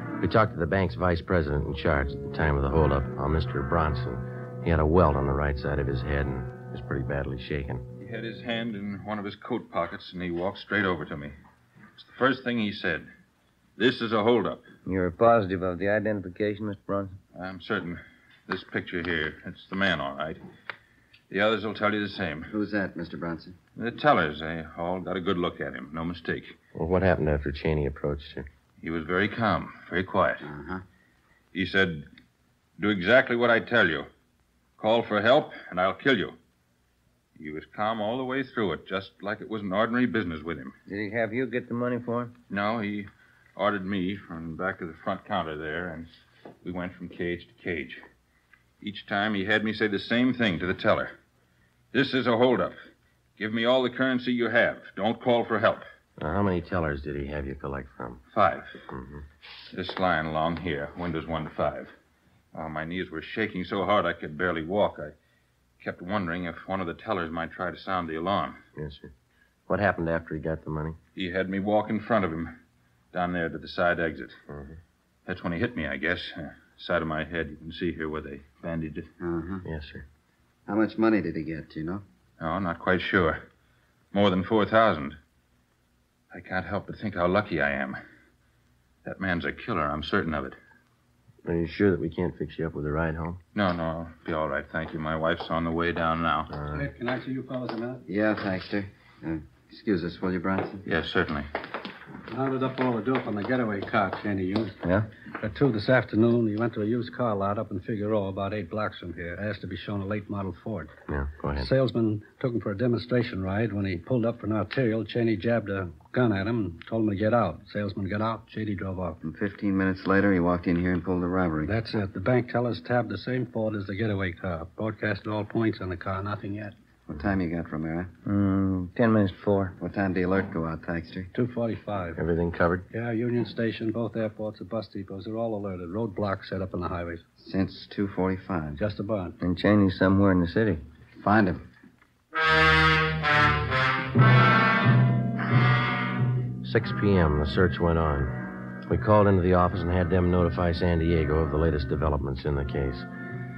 We talked to the bank's vice president in charge at the time of the holdup, a Mr. Bronson. He had a welt on the right side of his head and was pretty badly shaken. He had his hand in one of his coat pockets and he walked straight over to me. It's the first thing he said. This is a holdup. You're positive of the identification, Mr. Bronson? I'm certain. This picture here, it's the man, all right. The others will tell you the same. Who's that, Mr. Bronson? The tellers, they all got a good look at him. No mistake. Well, what happened after Cheney approached you? He was very calm, very quiet. Uh-huh. He said, Do exactly what I tell you. Call for help, and I'll kill you. He was calm all the way through it, just like it was an ordinary business with him. Did he have you get the money for him? No, he ordered me from back of the front counter there, and we went from cage to cage. Each time he had me say the same thing to the teller. This is a holdup. Give me all the currency you have. Don't call for help. Now, how many tellers did he have you collect from? 5 Mm-hmm. This line along here, windows one to five. Oh, my knees were shaking so hard I could barely walk. I kept wondering if one of the tellers might try to sound the alarm. Yes, sir. What happened after he got the money? He had me walk in front of him, down there to the side exit. Mm-hmm. That's when he hit me, I guess. Uh, side of my head. You can see here where they bandaged it. Uh-huh. Yes, sir. How much money did he get, do you know? Oh, not quite sure. More than 4,000. I can't help but think how lucky I am. That man's a killer, I'm certain of it. Are you sure that we can't fix you up with a ride home? No, no, I'll be all right, thank you. My wife's on the way down now. All right. Can I see you fellas a minute? Yeah, thanks, sir. Uh, excuse us, will you, Bronson? Yes, certainly. Rounded up all the dope on the getaway car Cheney used. Yeah? At two this afternoon, he went to a used car lot up in Figueroa, about eight blocks from here. Asked to be shown a late model Ford. Yeah, go ahead. The Salesman took him for a demonstration ride. When he pulled up for an arterial, Cheney jabbed a gun at him told him to get out. Salesman got out. Cheney drove off. And 15 minutes later, he walked in here and pulled the robbery. That's it. The bank tellers tabbed the same Ford as the getaway car. Broadcasted all points on the car. Nothing yet. What time you got, Romero? Mm, ten minutes before. What time did the alert go out, Thaxter? 245. Everything covered? Yeah, Union Station, both airports, the bus depots, they're all alerted. Roadblocks set up on the highways. Since 245. Just about. And Cheney's somewhere in the city. Find him. 6 p.m., the search went on. We called into the office and had them notify San Diego of the latest developments in the case.